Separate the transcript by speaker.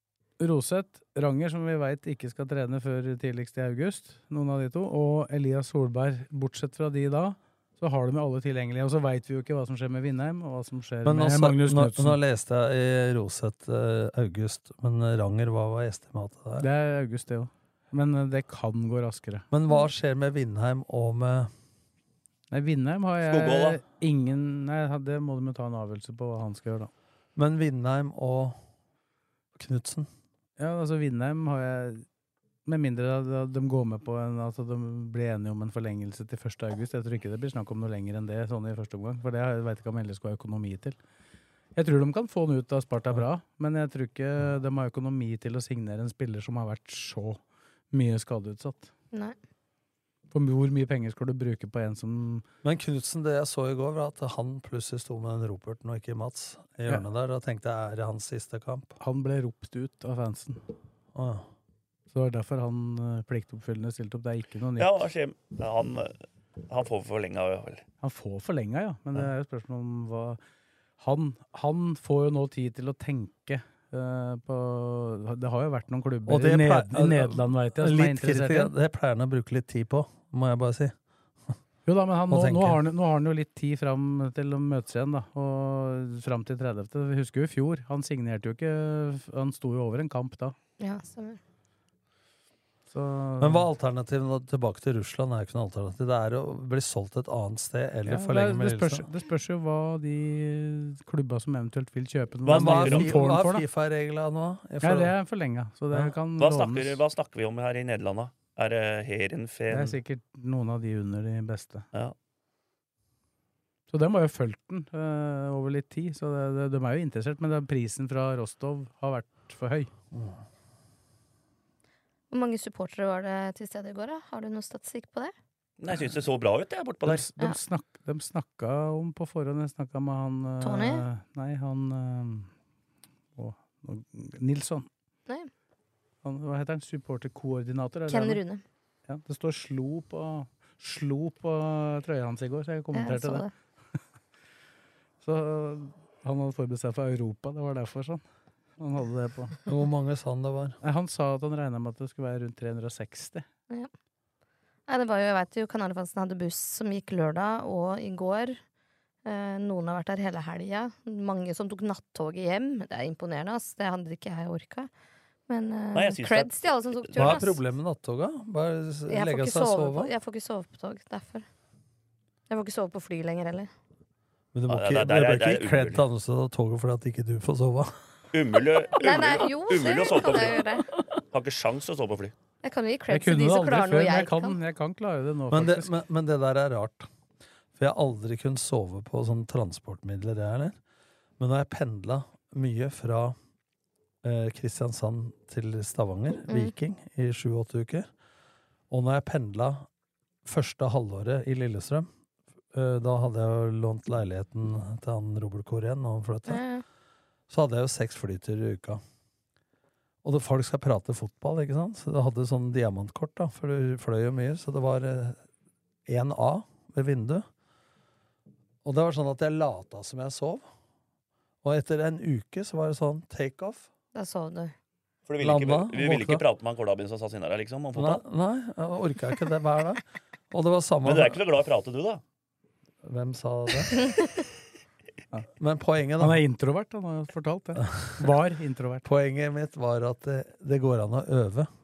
Speaker 1: Roseth, Ranger, som vi veit ikke skal trene før tidligst i august, noen av de to, og Elias Solberg. Bortsett fra de da, så har du med alle tilgjengelige. Og så veit vi jo ikke hva som skjer med Vindheim, og hva som skjer
Speaker 2: Men
Speaker 1: med
Speaker 2: også,
Speaker 1: Magnus
Speaker 2: nå, nå
Speaker 1: Knutsen.
Speaker 2: leste jeg i Roseth eh, August, men Ranger, hva var estimatet der?
Speaker 1: Det er august, det òg. Men eh, det kan gå raskere.
Speaker 2: Men hva skjer med Vindheim og med
Speaker 1: Nei, Vindheim har jeg
Speaker 2: Skogvold, da?
Speaker 1: ingen Nei, det må de jo ta en avgjørelse på hva han skal gjøre, da.
Speaker 2: Men Vindheim og Knutsen?
Speaker 1: Ja, altså Vindheim har jeg Med mindre da- da de går med på en, altså de blir enige om en forlengelse til 1. august. Jeg tror ikke det blir snakk om noe lenger enn det sånn i første omgang. For det har- jeg vet ikke om LSK har økonomi til. Jeg tror de kan få den ut av Sparta bra, men jeg tror ikke de har økonomi til å signere en spiller som har vært så mye skadeutsatt.
Speaker 3: Nei.
Speaker 1: For hvor mye penger skal du bruke på en som
Speaker 2: Men Knutsen, det jeg så i går, var at han plutselig sto med den roperten og ikke Mats i hjørnet der, og tenkte er det hans siste kamp?
Speaker 1: Han ble ropt ut av fansen. Så det var derfor han eh, pliktoppfyllende stilte opp. Det er ikke noe nytt.
Speaker 4: Ja, hva skjer? Han, eh, han får forlenga, vel.
Speaker 1: Han får forlenga, ja. Men det er jo et spørsmål om hva han, han får jo nå tid til å tenke eh, på Det har jo vært noen klubber i, Ned, i Nederland, veit jeg, som er
Speaker 2: Litt
Speaker 1: interessert i
Speaker 2: kritikk, det pleier han å bruke litt tid på, må jeg bare si.
Speaker 1: Jo da, men han,
Speaker 2: Å
Speaker 1: nå, nå,
Speaker 2: tenke.
Speaker 1: har han, nå har han jo litt tid fram til å møtes igjen, da. Og fram til 30. Vi husker jo i fjor. Han signerte jo ikke Han sto jo over en kamp da.
Speaker 3: Ja, stemmer.
Speaker 1: Så
Speaker 2: Men hva er alternativet nå? tilbake til Russland? er jo ikke noe alternativ. Det er å bli solgt et annet sted eller
Speaker 1: Ja, det,
Speaker 2: forlenge med
Speaker 1: det, spørs,
Speaker 2: Lillesand.
Speaker 1: det spørs jo hva de klubba som eventuelt vil kjøpe den,
Speaker 2: Hva
Speaker 1: hva
Speaker 2: snakker
Speaker 1: de
Speaker 2: du om?
Speaker 1: får den
Speaker 2: Hva er
Speaker 1: for, da.
Speaker 2: Fifa-reglene nå? i
Speaker 1: Nei,
Speaker 2: forhold-
Speaker 1: det er forlenga. Så det
Speaker 2: Ja.
Speaker 1: kan
Speaker 4: Hva
Speaker 1: lånes.
Speaker 4: snakker, hva snakker vi om her i Nederland, da? Er det
Speaker 1: Det
Speaker 4: Herenfen
Speaker 1: er sikkert noen av de under de beste.
Speaker 4: Ja.
Speaker 1: Så dem har jo fulgt den eh, over litt tid, så det, det, de er jo interessert. Men det, prisen fra Rostov har vært for høy.
Speaker 3: Hvor mange supportere var det til stede i går? Da? Har du noe statistikk på det?
Speaker 4: Nei, Jeg syns det så bra ut, jeg, bortpå
Speaker 1: De,
Speaker 4: der.
Speaker 1: s- de, snak, de snakka om på forhånd Jeg snakka med han eh,
Speaker 3: Tony?
Speaker 1: Nei, han eh, å, nå- Nilsson.
Speaker 3: Nei.
Speaker 1: Han, hva heter han? Supporterkoordinator? er det
Speaker 3: Ken
Speaker 1: han er?
Speaker 3: Rune.
Speaker 1: Ja, det står 'slo' på, slo på trøya hans i går, så jeg
Speaker 3: Jeg
Speaker 1: kommenterte
Speaker 3: så
Speaker 1: det.
Speaker 3: det.
Speaker 1: Så han hadde forberedt seg for Europa, det var derfor sånn. Han hadde det på.
Speaker 2: Hvor mange sand det var?
Speaker 1: Nei, han sa at han regna med at det skulle være rundt 360.
Speaker 3: Ja. Nei, det var jo, jeg vet jo, Kanarifansen hadde buss som gikk lørdag og i går. Eh, noen har vært der hele helga. Mange som tok nattoget hjem. Det er imponerende, ass. Det hadde ikke jeg orka. Men eh,
Speaker 2: Nei, jeg synes
Speaker 3: creds
Speaker 2: det-
Speaker 3: til alle som tok
Speaker 2: Hva
Speaker 3: turen,
Speaker 2: er problemet med nattoga? Bare s-
Speaker 3: Jeg får,
Speaker 2: legge
Speaker 3: ikke
Speaker 2: seg og
Speaker 3: sove
Speaker 2: sove?
Speaker 3: på, jeg får ikke sove på tog, derfor. Jeg får ikke sove på fly lenger heller.
Speaker 2: Men du må
Speaker 4: Ja,
Speaker 2: ikke,
Speaker 4: det-
Speaker 2: du
Speaker 4: det-
Speaker 2: bør
Speaker 4: det- det
Speaker 2: ikke
Speaker 4: er
Speaker 2: gi cred til andre som tar toget fordi at ikke du får sove.
Speaker 4: Umulig,
Speaker 3: Nei, nei, jo, det
Speaker 4: umulig å sove
Speaker 3: kan
Speaker 4: på
Speaker 3: jeg
Speaker 4: fly.
Speaker 3: gjøre.
Speaker 4: Har ikke sjans å sove på fly.
Speaker 3: Jeg kan jo gi
Speaker 1: Jeg
Speaker 3: creds til
Speaker 1: kunne
Speaker 3: de
Speaker 1: det
Speaker 3: som
Speaker 1: aldri
Speaker 3: klarer
Speaker 1: før,
Speaker 3: noe
Speaker 1: men jeg
Speaker 3: jeg
Speaker 1: kan,
Speaker 3: kan.
Speaker 1: jeg kan klare det nå,
Speaker 2: Men det,
Speaker 1: faktisk.
Speaker 2: men, men det der er rart. For jeg har aldri kunnet sove på sånne transportmidler. jeg er der. Men nå har jeg pendla mye fra eh, Kristiansand til Stavanger,
Speaker 5: Mm.
Speaker 2: Viking, i sju-åtte uker. Og når jeg pendla første halvåret i Lillestrøm eh, Da hadde jeg jo lånt leiligheten til han Robert Korén når han flytta.
Speaker 3: Ja, ja.
Speaker 2: Så hadde jeg jo seks flyturer i uka. Og det, folk skal prate fotball, ikke sant? Så jeg hadde sånn diamantkort, da, for du fløy jo mye. Så det var eh, 1A ved vinduet. Og det var sånn at jeg lata som jeg sov. Og etter en uke så var det sånn takeoff.
Speaker 3: Da sov du.
Speaker 4: For du ville ikke,
Speaker 2: Landa,
Speaker 4: vi ville ikke
Speaker 2: våkna.
Speaker 4: prate med han Kordabin som satt inne der, liksom? Om
Speaker 2: Nei,
Speaker 4: fotball.
Speaker 2: nei, jeg orka ikke det hver dag. Og det var samme
Speaker 4: Men du er ikke så glad i å prate, du, da?
Speaker 2: Hvem sa det? Ja. Men poenget, da
Speaker 1: Han er introvert, han har jo fortalt det. Var introvert.
Speaker 2: Poenget mitt var at det, det går an å øve.